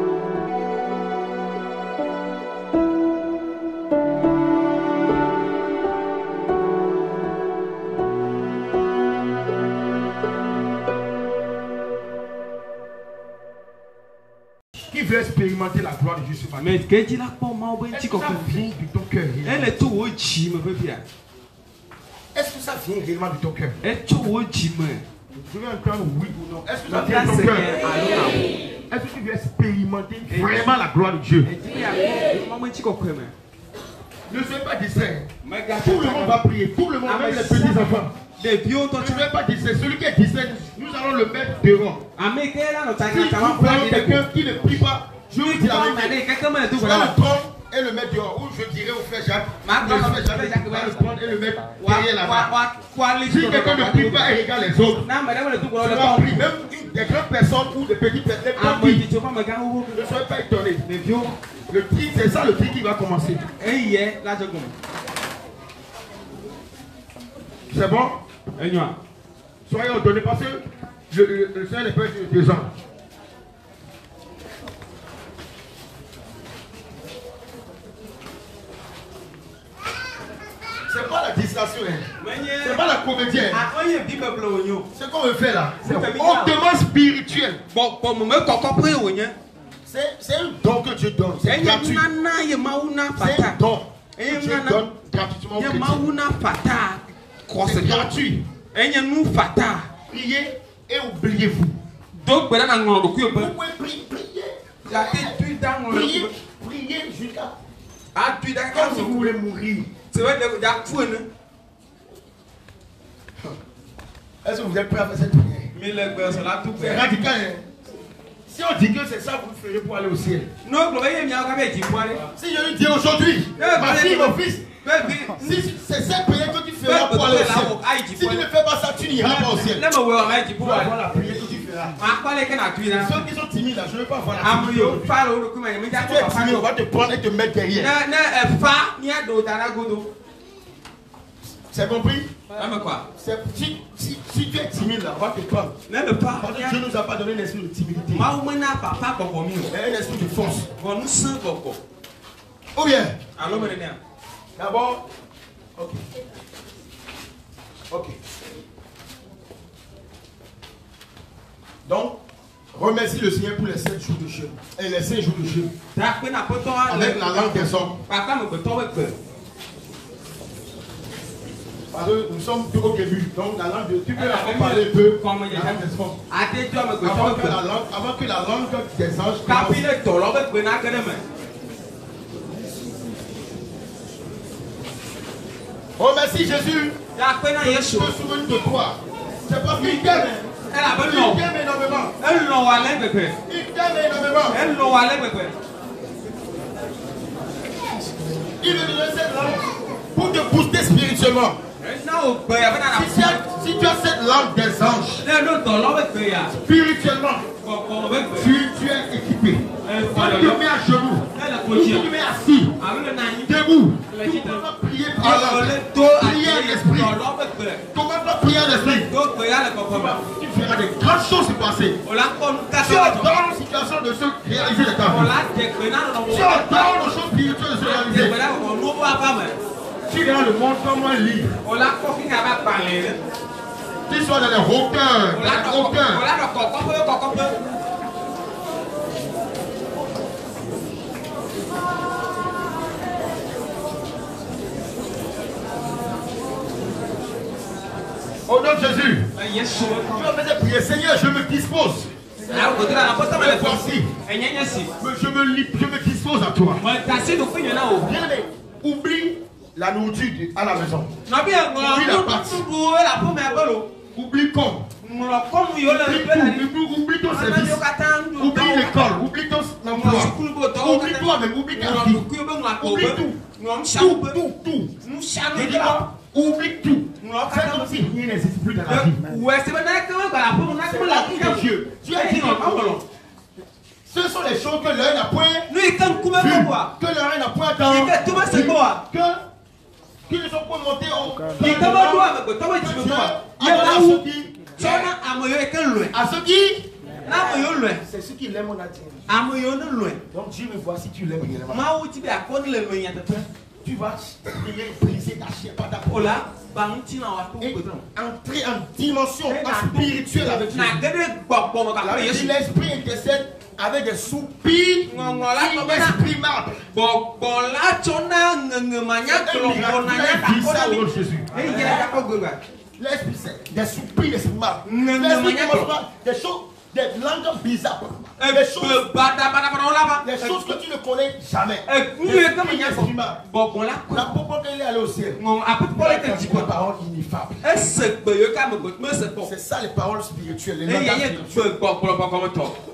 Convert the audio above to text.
Est-ce que ça vient de ton cœur Elle réellement est tout au gym me bien. Est-ce que ça vient réellement de ton cœur. Je vais entendre oui ou non. Est-ce que ça vient de ton cœur. Est-ce que tu veux expérimenter vraiment la gloire de Dieu. Ne soyez pas distrait. Tout le monde va prier. Tout le monde, même les petits enfants. des vieux toi Ne tu soyez pas distrait. Celui qui est distrait, nous allons le mettre ta Si nous voyons quelqu'un qui ne prie pas, je vous dis la vérité. quelqu'un me tout Je vais le prendre et le mettre dehors. Ou je dirais au frère Jacques, Ma- le ma- frère ma- Jacques Jacques, va ouais. le prendre et le mettre derrière la main. Si quelqu'un ne prie pas et regarde les autres, le prier. Même des grandes personnes ou des petites personnes, Ah me gars où ne soyez pas étonnés. Le tri, c'est ça le tri qui va commencer. je. C'est bon? Soyez ordonnés parce que le, Seigneur n'est pas de deux ans. C'est pas la distraction, hein. c'est pas la comédie. hein. Ah. Ce qu'on veut faire là, c'est hautement spirituel. Nya. C'est c'est un don que Dieu donne. C'est gratuit. mauna C'est un don Eh, que Dieu donne gratuitement aux chrétiens. C'est gratuit. Fata. Priez et oubliez-vous. Vous pe. pouvez prier, prier. Priez jusqu'à. A tu dans Comme si vous voulez mourir. Ne. Est-ce que vous êtes prêts à faire cette prière? C'est radical. Hein? Si on dit que c'est ça, vous le ferez pour aller au ciel. No gbo ye mi a ka be ji poare. Si je lui dis aujourd'hui, Eh, ma fille, mon fils, si c'est cette prière que tu feras pour aller au ciel. Si tu ne fais pas ça, tu n'iras pas au ciel. Tu vas avoir la prière que tu Ceux qui sont timides là, je ne veux pas avoir la timidité Si tu es timide, on va te prendre et te mettre derrière. E godo. C'est compris? Quoi? Si, si, si tu es timide là, on va te prendre. Parce que Dieu ne nous a pas donné un esprit de timidité, mais un esprit de force. Ou bien, d'abord, ok. Ok. Donc, remercie le Seigneur pour les 7 jours de jeûne. Et les 5 jours de jeûne. Avec la langue des hommes. Parce que nous sommes au début. Donc, la langue de. Tu peux encore parler peu. Avant que, la langue, des anges Kafi commence. ne dɔlɔ be gbe na ge ɖe me. Remercie Jésus. Je me souviens de toi. C'est parce qu'il t'aime. Nɔ. t'aime énormément. Wa lɛ gbegbe. Il t'aime énormément. Wa lɛ gbegbe. Il veut donner cette langue pour te booster spirituellement. Si tu as, si tu as cette langue des anges, spirituellement, tu es équipé. Quand tu te mets à genoux, kodzi. tu te mets assis, anyi. debout, tu à prier par Prier en ati esprit. dɔlɔ be gbe. Commence à prier en esprit. Do gbe ya le gbɔgbɔ me. Tu feras des grandes choses se passer. La Tu ordonnes aux situations de se réaliser la na nɔ Tu ordonnes aux choses spirituelles de se réaliser. Tu es dans le monde comme un livre. La. Tu sois dans les hauteurs, dans la les hauteurs. Au nom de Jésus, ŋkɔ. vas faire prier. Seigneur, je me dispose. Me. Voici, si. je me, je me dispose à toi. Me oublie la nourriture à la maison. Nɔbi Oui, la pâte. me be lo. Oublie comme. Oublie tout. Oublie, oublie ton Ame service. Oublie l'école. Oublie ton emploi. Oublie toi-même. Oublie ta vie. Oublie tout. Tout, tout, tout. Oublie tout. C'est comme si rien n'existe plus dans la vie. L'amour de Dieu. Dieu a dit ce sont les choses que l'œil n'a point vu, que l'œil n'a point entendu, que qui ne sont pas montés au à ceux qui c'est ceux qui? L'aiment on a dit. Donc Dieu me voit si tu l'aimes tu vas briser ta chair par ta et entrer en dimension spirituelle. Avec Dieu l'esprit intercède avec des soupirs inexprimables. L'esprit c'est des soupirs inexprimables. L'esprit des choses des langues bizarres. Des choses, des choses que tu ne connais jamais. La pauvre qu'elle est allée au ciel. C'est des paroles ineffables. C'est ça les paroles spirituelles. Les langues spirituelles.